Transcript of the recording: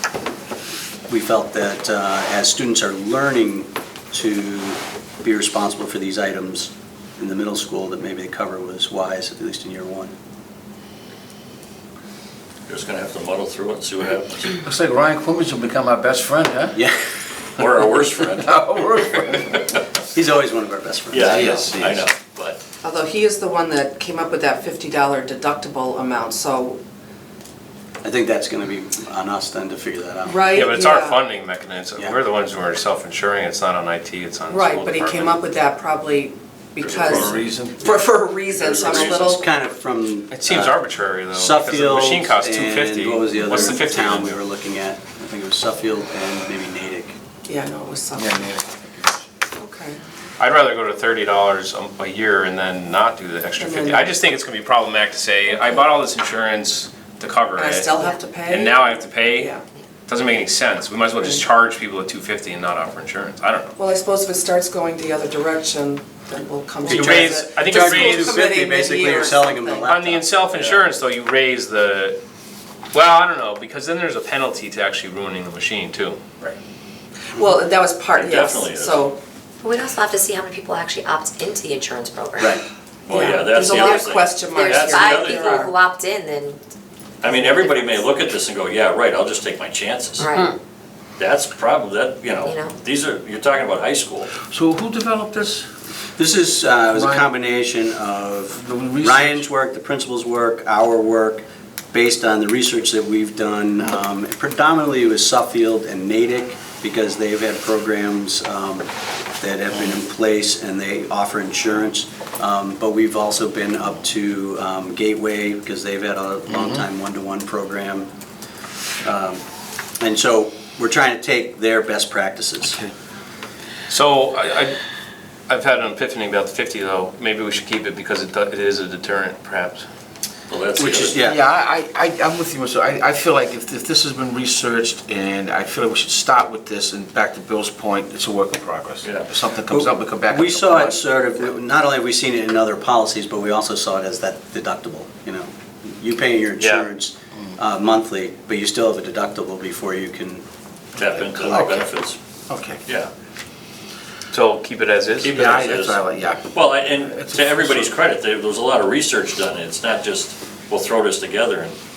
we felt that uh, as students are learning to be responsible for these items in the middle school, that maybe the cover was wise, at least in year one. You're just gonna have to muddle through it and see what happens. Looks like Ryan Clemens will become our best friend, huh? Yeah, Or our worst friend. Oh, Our worst friend. he's always one of our best friends. Yeah, I He know, is, he I is. know, but Although he is the one that came up with that fifty dollar deductible amount, so, I think that's going to be on us then to figure that out. right? Yeah, but it's our funding mechanism. Yeah. We're the ones who are self-insuring. It's not on IT, it's on the school Right, but he came up department. with that probably For a because, reason. for, for a reason, so I'm a Reasons. little, It's kind of from. It seems uh, arbitrary though, because the Suffield machine costs two fifty. and what was the What's the other fifty? town we were looking at? I think it was Suffield and maybe Natick. yeah, no, it was Yeah, something, man. okay. I'd rather go to thirty dollars a year and then not do the extra And fifty. then- I just think it's gonna be problematic to say, I bought all this insurance to cover it. And I still have to pay? And now I have to pay? Yeah. Mm. Doesn't make any sense. We might as well just charge people at two fifty and not offer insurance. I don't know. Well, I suppose if it starts going the other direction, then we'll come to You it. raise- I think The you school raise- committee $2.50, basically, mid-year you're or selling them the something. lap- On the self-insurance though, you raise the, well, I don't know, because then there's a penalty to actually ruining the machine too. Right. Well, that was part, It definitely yes, is. so, But We'd also have to see how many people actually opt into the insurance program. Right. Well, yeah, yeah, that's there's a the lot other of thing. question If marks That's there's the here. five other- people who opt in, then, I mean, everybody may look at this and go, yeah, right, I'll just take my chances. right, That's probably, that, you You know, know? these are, you're talking about high school. So who developed this? This is, uh, it was a Ryan- combination The of research. Ryan's work, the principal's work, our work, based on the research that we've done. Um, Predominantly it was Suffield and Natick, because they've had programs um, that have been in place and they offer insurance. Um, But we've also been up to um, Gateway, because they've had a Mm-hmm. long time one-to-one program. Um, And so we're trying to take their best practices. So I, I, I've had an epiphany about the fifty though. Maybe we should keep it because it, do- it is a deterrent perhaps. Well, that's the Which is- other- Yeah. Yeah, I, I, I- I'm with you, so I, I feel like if, if this has been researched, and I feel like we should start with this, and back to Bill's point, it's a work in progress. Yeah. If something comes up, we come back. We and- saw it sort of, not only have we seen it in other policies, but we also saw it as that deductible, you know? You pay your Yeah. insurance uh, monthly, but you still have a deductible before you can, Tap into the Okay. benefits, Okay. yeah. So keep it as is? Keep it Yeah, I- as that's is. what I like, yeah. Well, and It's to a- everybody's credit, there there was a lot of research done. It's not just, we'll throw this together and